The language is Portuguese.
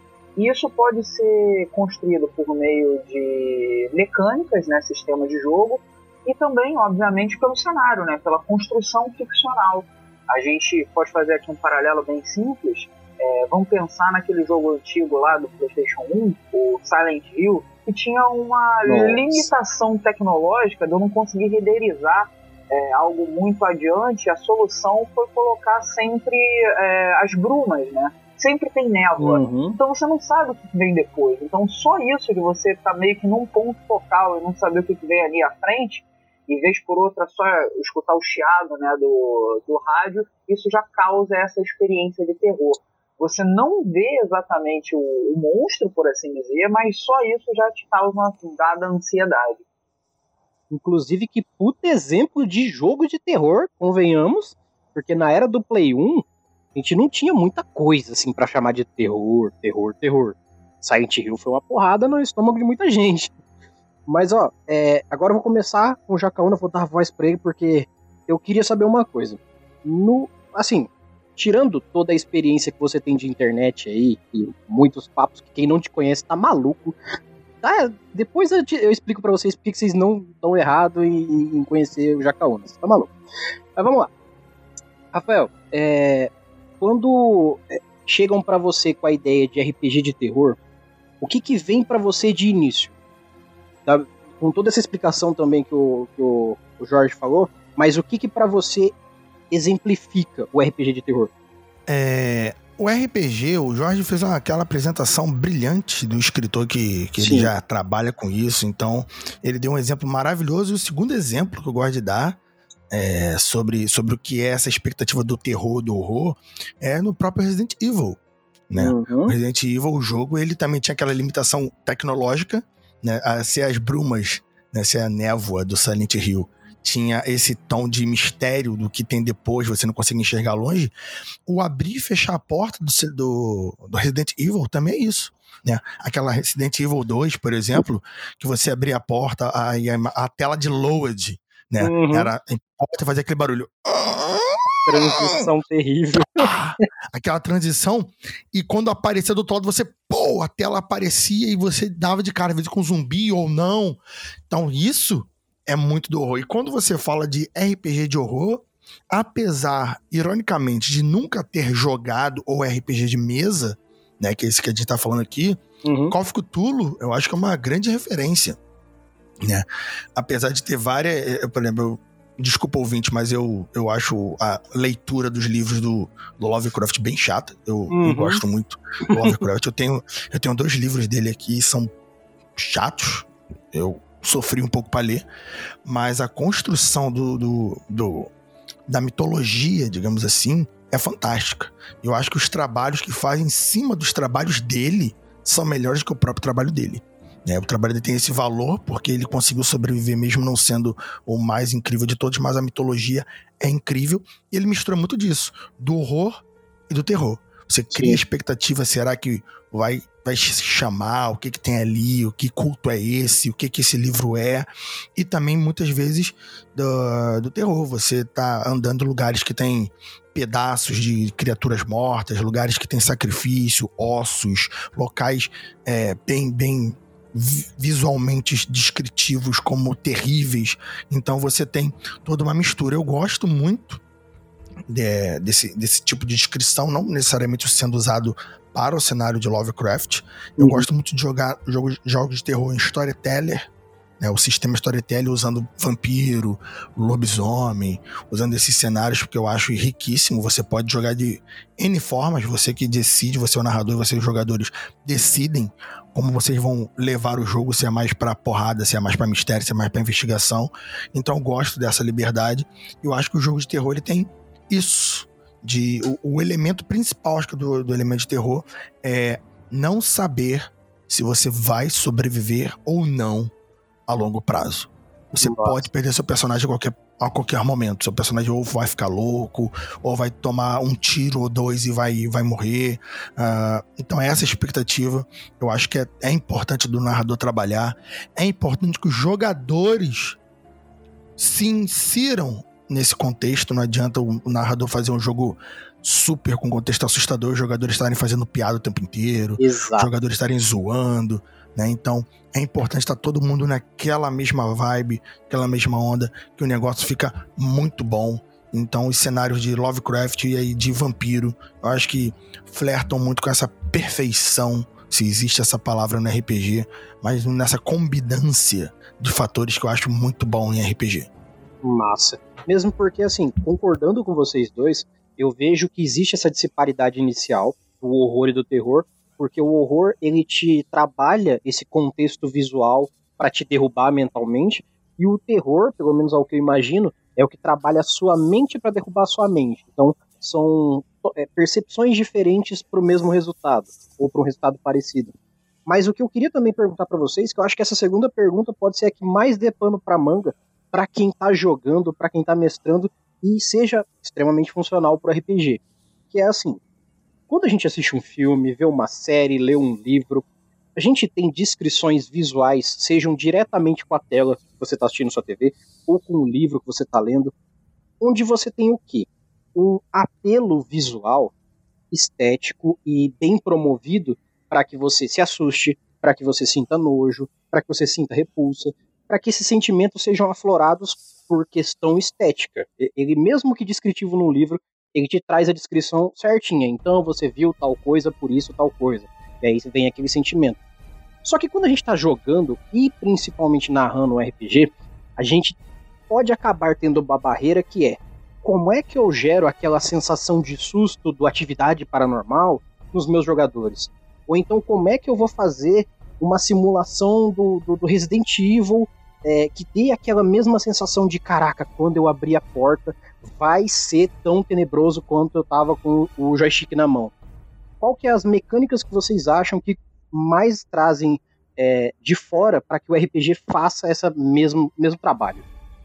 E isso pode ser construído por meio de mecânicas, né, sistemas de jogo, e também, obviamente, pelo cenário, né, pela construção ficcional. A gente pode fazer aqui um paralelo bem simples. É, vamos pensar naquele jogo antigo lá do PlayStation 1, o Silent Hill, que tinha uma Nossa. limitação tecnológica de eu não conseguir renderizar é, algo muito adiante, a solução foi colocar sempre é, as brumas, né? Sempre tem névoa. Uhum. Então você não sabe o que vem depois. Então só isso de você estar tá meio que num ponto focal e não saber o que vem ali à frente, em vez por outra só escutar o chiado né, do, do rádio, isso já causa essa experiência de terror. Você não vê exatamente o, o monstro, por assim dizer, mas só isso já te causa uma dada ansiedade. Inclusive, que puta exemplo de jogo de terror, convenhamos, porque na era do Play 1, a gente não tinha muita coisa assim para chamar de terror, terror, terror. Silent Hill foi uma porrada no estômago de muita gente. Mas ó, é, agora eu vou começar com o Jacaúna, vou dar voz pra ele, porque eu queria saber uma coisa. No, assim, tirando toda a experiência que você tem de internet aí, e muitos papos que quem não te conhece tá maluco, Tá, depois eu, te, eu explico para vocês porque vocês não estão errado em, em, conhecer o Jacaúna. Você tá maluco? Mas vamos lá. Rafael, é, quando é, chegam para você com a ideia de RPG de terror, o que que vem para você de início? Tá? Com toda essa explicação também que o, que o, o Jorge falou, mas o que que para você exemplifica o RPG de terror? É, o RPG, o Jorge fez uma, aquela apresentação brilhante do escritor que, que ele já trabalha com isso, então ele deu um exemplo maravilhoso. E o segundo exemplo que eu gosto de dar é, sobre, sobre o que é essa expectativa do terror, do horror, é no próprio Resident Evil. Né? Uhum. O Resident Evil, o jogo, ele também tinha aquela limitação tecnológica, né? A ser as brumas, né? ser a névoa do Silent Hill tinha esse tom de mistério do que tem depois, você não consegue enxergar longe. O abrir e fechar a porta do, do, do Resident Evil também é isso. Né? Aquela Resident Evil 2, por exemplo, que você abria a porta, a, a, a tela de load, né? Uhum. Era porta fazer aquele barulho. Transição terrível. Aquela transição, e quando aparecia do outro lado, você, pô, a tela aparecia e você dava de cara, às vezes com zumbi ou não. Então, isso é muito do horror. E quando você fala de RPG de horror, apesar, ironicamente, de nunca ter jogado ou RPG de mesa, né? Que é esse que a gente tá falando aqui. Uhum. Call of Cthulhu, eu acho que é uma grande referência, né? Apesar de ter várias, eu, por exemplo, eu, desculpa ouvinte, mas eu, eu acho a leitura dos livros do, do Lovecraft bem chata. Eu, Uhum. eu gosto muito do Lovecraft. eu tenho eu tenho dois livros dele aqui, são chatos. Eu sofri um pouco para ler, mas a construção do, do, do- da mitologia, digamos assim, é fantástica. Eu acho que os trabalhos que fazem em cima dos trabalhos dele são melhores que o próprio trabalho dele. né? o trabalho dele tem esse valor porque ele conseguiu sobreviver mesmo não sendo o mais incrível de todos, mas a mitologia é incrível e ele mistura muito disso, do horror e do terror. Você cria Sim. expectativa, será que vai vai se chamar, o que que tem ali, o que culto é esse, o que que esse livro é, e também muitas vezes do, do terror. Você tá andando em lugares que tem pedaços de criaturas mortas, lugares que tem sacrifício, ossos, locais é, bem, bem vi- visualmente descritivos como terríveis. Então você tem toda uma mistura. Eu gosto muito de- desse, desse tipo de descrição, não necessariamente sendo usado para o cenário de Lovecraft. Eu Uhum. gosto muito de jogar jogos, jogos de terror em storyteller, né, o sistema storytelling usando vampiro, lobisomem, usando esses cenários porque eu acho riquíssimo. Você pode jogar de N formas, você que decide, você é o narrador vocês os jogadores decidem como vocês vão levar o jogo, se é mais pra porrada, se é mais pra mistério, se é mais pra investigação. Então eu gosto dessa liberdade. Eu acho que o jogo de terror ele tem isso. De, o, o elemento principal, acho que, do, do elemento de terror é não saber se você vai sobreviver ou não a longo prazo. Você Nossa. pode perder seu personagem a qualquer, a qualquer momento. Seu personagem ou vai ficar louco, ou vai tomar um tiro ou dois e vai, vai morrer. Ah, então, essa expectativa eu acho que é, é importante do narrador trabalhar. É importante que os jogadores se insiram nesse contexto. Não adianta o, narrador fazer um jogo super com contexto assustador, os jogadores estarem fazendo piada o tempo inteiro os Exato. jogadores estarem zoando, né? Então é importante estar todo mundo naquela mesma vibe, aquela mesma onda, que o negócio fica muito bom. Então os cenários de Lovecraft e aí de vampiro, eu acho que flertam muito com essa perfeição, se existe essa palavra no RPG, mas nessa combinância de fatores que eu acho muito bom em RPG. Massa. Mesmo porque, assim, concordando com vocês dois, eu vejo que existe essa disparidade inicial do horror e do terror, porque o horror ele te trabalha esse contexto visual para te derrubar mentalmente, e o terror, pelo menos ao que eu imagino, é o que trabalha a sua mente para derrubar a sua mente. Então, são é, percepções diferentes para o mesmo resultado, ou para um resultado parecido. Mas o que eu queria também perguntar para vocês, que eu acho que essa segunda pergunta pode ser a que mais dê pano para manga para quem tá jogando, para quem tá mestrando e seja extremamente funcional pro RPG. Que é assim, quando a gente assiste um filme, vê uma série, lê um livro, a gente tem descrições visuais, sejam diretamente com a tela que você está assistindo sua TV, ou com o livro que você está lendo, onde você tem o quê? Um apelo visual, estético e bem promovido para que você se assuste, para que você sinta nojo, para que você sinta repulsa, para que esses sentimentos sejam aflorados por questão estética. Ele, mesmo que descritivo no livro, ele te traz a descrição certinha. Então você viu tal coisa, por isso tal coisa. E aí vem aquele sentimento. Só que quando a gente está jogando e principalmente narrando um RPG, a gente pode acabar tendo uma barreira que é como é que eu gero aquela sensação de susto do atividade paranormal nos meus jogadores? Ou então como é que eu vou fazer uma simulação do, do, do Resident Evil é, que dê aquela mesma sensação de caraca, quando eu abrir a porta, vai ser tão tenebroso quanto eu tava com o joystick na mão. Qual que é as mecânicas que vocês acham que mais trazem é, de fora para que o RPG faça esse mesmo, mesmo trabalho?